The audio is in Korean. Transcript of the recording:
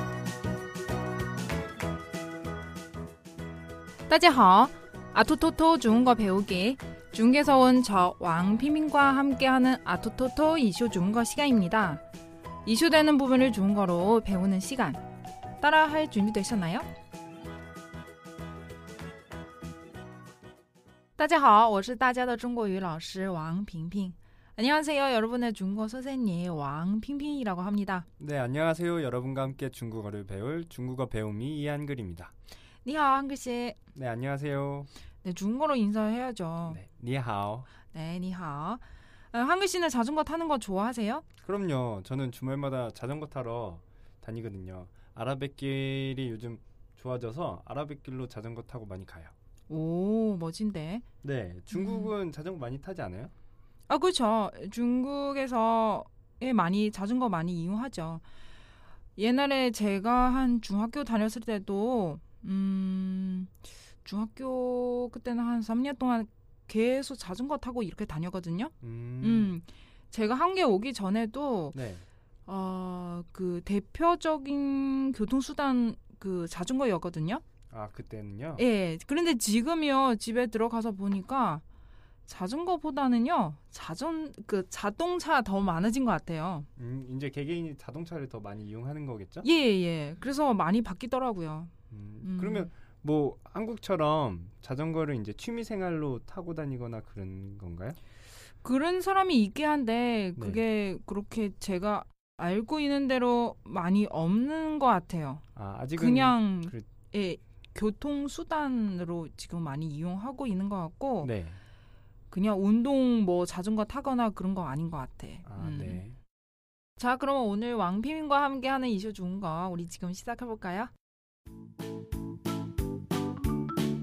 따지하 아토토토 중국어 배우기 중국에서 온 저 왕피민과 함께하는 아토토토 이슈 중국어 시간입니다. 이슈되는 부분을 중국어로 배우는 시간 따라할 준비되셨나요? 大家好,我是大家的中国语老师王平平. 안녕하세요, 여러분의 중국어 선생님 왕핑핑이라고 합니다. 네, 안녕하세요. 여러분과 함께 중국어를 배울 중국어 배움이 이한글입니다. 니하오 한글 씨. 네, 안녕하세요. 네, 중국어로 인사해야죠. 네, 니하오. 네, 니하. 어, 한글 씨는 자전거 타는 거 좋아하세요? 그럼요. 저는 주말마다 자전거 타러 다니거든요. 아라뱃길이 요즘 좋아져서 아라뱃길로 자전거 타고 많이 가요. 오, 멋진데. 네, 중국은 음. 자전거 많이 타지 않아요? 아, 그렇죠. 중국에서 예, 많이 자전거 많이 이용하죠. 옛날에 제가 한 중학교 다녔을 때도 음, 중학교 그때는 한 3년 동안 계속 자전거 타고 이렇게 다녔거든요. 음. 음. 제가 한국에 오기 전에도 네. 어, 그 대표적인 교통수단 그 자전거였거든요. 아, 그때는요? 예. 그런데 지금요 집에 들어가서 보니까 자전거보다는요 자전 그 자동차 더 많아진 것 같아요. 음, 이제 개개인이 자동차를 더 많이 이용하는 거겠죠? 예예. 그래서 많이 바뀌더라고요. 음, 음. 그러면 뭐 한국처럼 자전거를 이제 취미 생활로 타고 다니거나 그런 건가요? 그런 사람이 있긴 한데 네. 그게 그렇게 제가 알고 있는 대로 많이 없는 것 같아요. 아, 아직은 그냥 그래- 예 교통 수단으로 지금 많이 이용하고 있는 것 같고 네. 그냥 운동 뭐 자전거 타거나 그런 거 아닌 것 같아. 아, 음. 네. 자, 그럼 오늘 왕피민과 함께하는 이슈 좋은 거 우리 지금 시작해 볼까요?